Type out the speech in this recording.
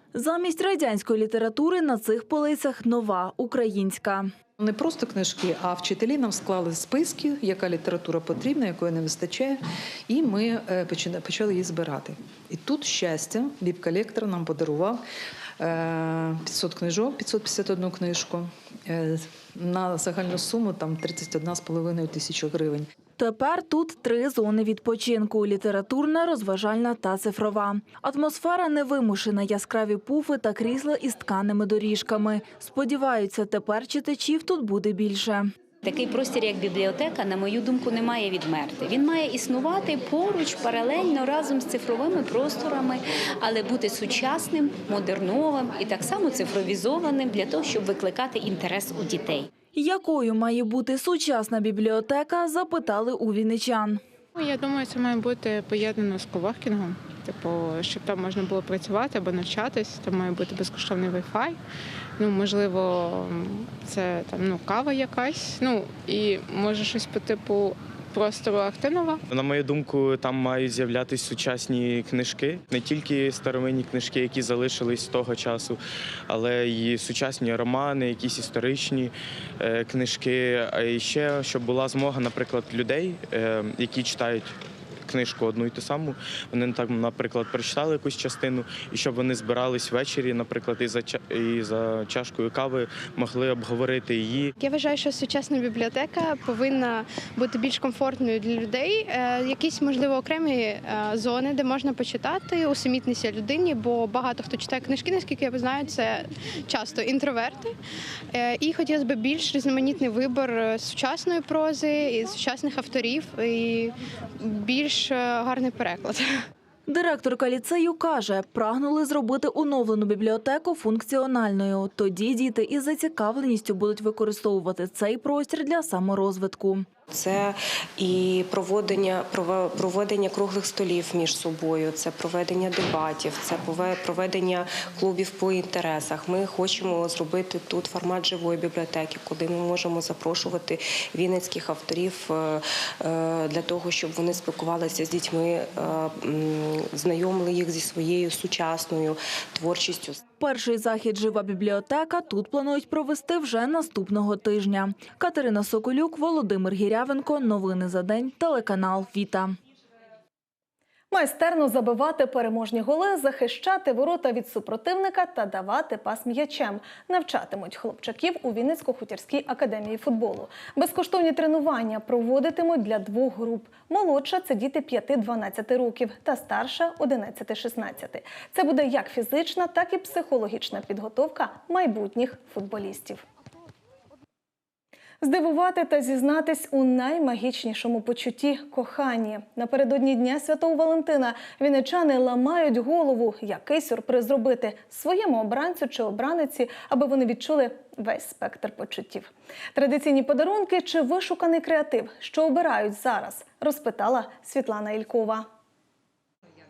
Замість радянської літератури на цих полицях нова українська. Не просто книжки, а вчителі нам склали списки, яка література потрібна, якої не вистачає, і ми е, почали її збирати. І тут щастя, віп-колектор нам подарував 500 книжок, 551 книжку е, на загальну суму там 31,5 тисячі гривень. Тепер тут три зони відпочинку: літературна, розважальна та цифрова. Атмосфера невимушена, яскраві пуфи та крісла із тканими доріжками. Сподіваються, тепер читачів тут буде більше. Такий простір, як бібліотека, на мою думку, не має відмерти. Він має існувати поруч, паралельно разом з цифровими просторами, але бути сучасним, модерновим і так само цифровізованим для того, щоб викликати інтерес у дітей. Якою має бути сучасна бібліотека, запитали у вінничан. Ну, Я думаю, це має бути поєднано з коворкінгом. Типу, щоб там можна було працювати або навчатись, там має бути безкоштовний Wi-Fi. Ну, можливо, це там ну, кава якась. Ну і може щось по типу простору активного. На мою думку, там мають з'являтися сучасні книжки, не тільки старовинні книжки, які залишились з того часу, але й сучасні романи, якісь історичні е, книжки. А ще щоб була змога, наприклад, людей, е, які читають книжку одну і ту саму. Вони там, наприклад, прочитали якусь частину, і щоб вони збирались ввечері, наприклад, і за і за чашкою кави могли обговорити її. Я вважаю, що сучасна бібліотека повинна бути більш комфортною для людей. Е, Якісь можливо окремі е, зони, де можна почитати, усамітнитися людині, бо багато хто читає книжки, наскільки я знаю, це часто інтроверти. Е, І хотілося б більш різноманітний вибір сучасної прози і сучасних авторів, і більш е, гарний переклад. Директорка ліцею каже, прагнули зробити оновлену бібліотеку функціональною. Тоді діти із зацікавленістю будуть використовувати цей простір для саморозвитку. Це і проводення прове- проведення круглих столів між собою, це проведення дебатів, це проведення клубів по інтересах. Ми хочемо зробити тут формат живої бібліотеки, куди ми можемо запрошувати вінницьких авторів е, е, для того, щоб вони спілкувалися з дітьми, е, знайомили їх зі своєю сучасною творчістю. Перший захід Жива бібліотека тут планують провести вже наступного тижня. Катерина Соколюк, Володимир Гірявенко. Новини за день. Телеканал Віта. Майстерно забивати переможні голи, захищати ворота від супротивника та давати пас м'ячем. Навчатимуть хлопчаків у Вінницько-Хутірській академії футболу. Безкоштовні тренування проводитимуть для двох груп. Молодша це діти 5-12 років та старша 11-16. Це буде як фізична, так і психологічна підготовка майбутніх футболістів. Здивувати та зізнатись у наймагічнішому почутті коханні. Напередодні Дня Святого Валентина вінничани ламають голову, який сюрприз зробити своєму обранцю чи обраниці, аби вони відчули весь спектр почуттів. Традиційні подарунки чи вишуканий креатив, що обирають зараз, розпитала Світлана Ількова.